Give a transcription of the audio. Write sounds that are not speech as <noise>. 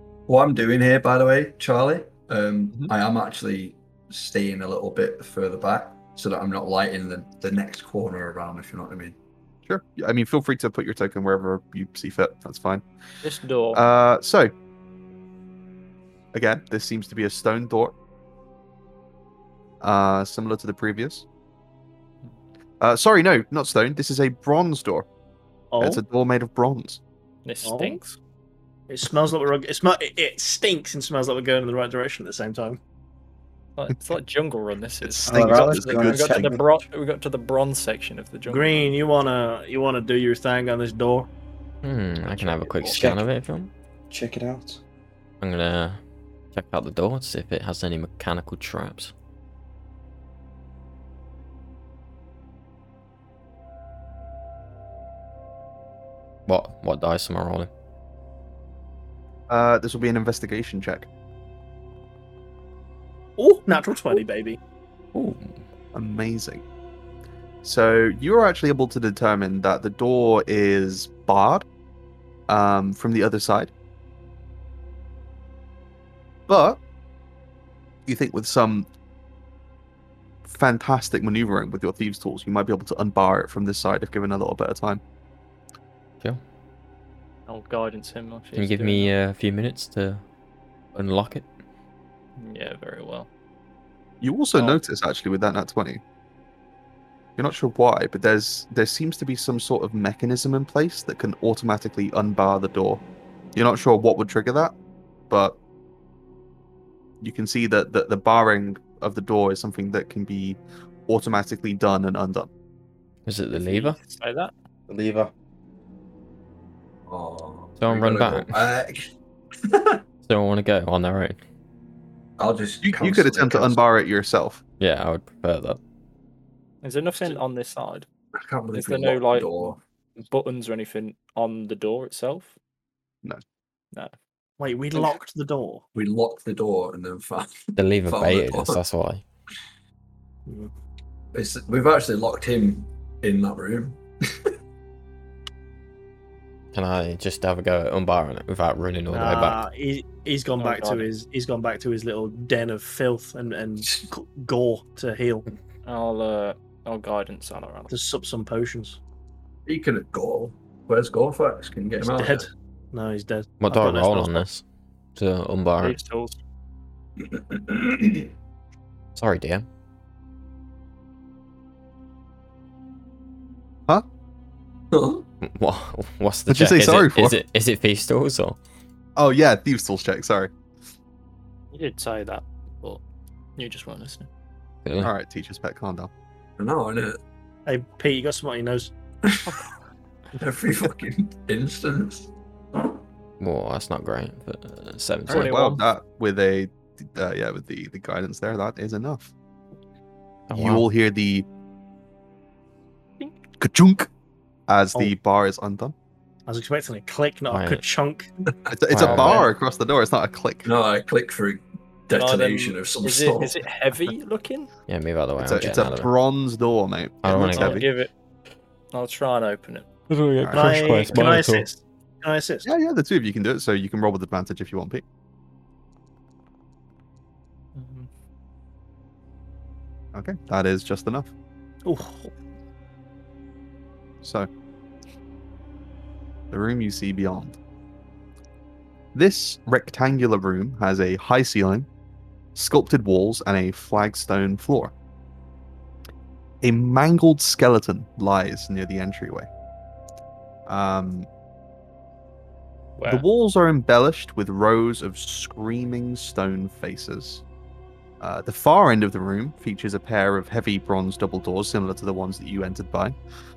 what I'm doing here, by the way, Charlie, um, Mm-hmm. I am actually staying a little bit further back so that I'm not lighting the, the next corner around, if you know what I mean. Sure. I mean, feel free to put your token wherever you see fit. That's fine. This door. Uh, so again, this seems to be a stone door, uh, similar to the previous. Uh, sorry, no, not stone. This is a bronze door. Oh, It's a door made of bronze. this Oh. stinks. it smells like we're. It, smell, it, it stinks and smells like we're going in the right direction at the same time. Like, it's like jungle run. This is. stinks right, up let's this go good we and got check. to the bro- we got to the bronze section of the jungle. Green, you wanna you wanna do your thing on this door? Hmm, I can have a quick Check. scan of it if you want. Check it out. I'm gonna check out the door to see if it has any mechanical traps. What what dice am I rolling? Uh, this will be an investigation check. Oh, natural twenty, baby. Ooh, Amazing. So you are actually able to determine that the door is barred um, from the other side, but you think with some fantastic maneuvering with your thieves' tools, you might be able to unbar it from this side if given a little bit of time. I'll Oh, guidance him. if can you he's give doing me that. uh, a few minutes to unlock it? Yeah, very well. You also Oh. notice actually with that nat twenty. You're not sure why, but there's there seems to be some sort of mechanism in place that can automatically unbar the door. You're not sure what would trigger that, but you can see that the, the barring of the door is something that can be automatically done and undone. Is it the If lever? you Say that. The lever. Oh, Uh, Don't we run gotta go <laughs> <laughs> back. Still want to go on their own? I'll just. You, you could constantly attempt to cast- unbar it yourself. Yeah, I would prefer that. Is there nothing on this side? I can't believe Is there we no locked the like door. buttons or anything on the door itself? No. No. Wait, we locked the door. We locked the door and then found. <laughs> The lever Follow the baited door. us. That's why. It's, we've actually locked him in that room. Can I just have a go at unbarring it without running all the way back? Nah, Uh, he, he's gone Oh, back God. to his he's gone back to his little den of filth and and g- gore to heal I'll uh, I'll guidance on around. to sup some potions. He could have gone. Where's Gorfax? Can you get He's him out? of dead. there? No, he's dead. What I've do I got no roll spells. on this to unbar it? These tools. Sorry, DM. <laughs> What what's the What'd you check? say is sorry it, is for? it is it thieves tools or Oh yeah, thieves tools check. Sorry. You did say that, but you just weren't listening. Yeah. All right, teacher's pet, calm down. <laughs> no, innit? Hey Pete, you got something on your nose? Every fucking <laughs> instance. Well, that's not great. But uh, All right, seventeen. well, 21. that with a uh, yeah with the the guidance there, that is enough. Oh, you wow. all hear the Ding. ka-chunk as the Oh. bar is undone. I was expecting a click, not Right. a chunk. It's, it's a Wow. bar across the door. It's not a click. No, I click for a Can I then- detonation of some Is sort. it is it <laughs> heavy looking? Yeah, move out of the way. it's I'm a, it's getting a out of it. bronze door, mate. I don't It wanna looks go. I'll heavy. give it. I'll try and open it. All Can right. Can I, can I assist? Can I assist? Yeah, yeah, the two of you can do it. So you can roll with advantage if you want, Pete. Okay, that is just enough. Ooh, So, the room you see beyond. This rectangular room has a high ceiling, sculpted walls, and a flagstone floor. A mangled skeleton lies near the entryway. Um, Where? the walls are embellished with rows of screaming stone faces. Uh, the far end of the room features a pair of heavy bronze double doors, similar to the ones that you entered by.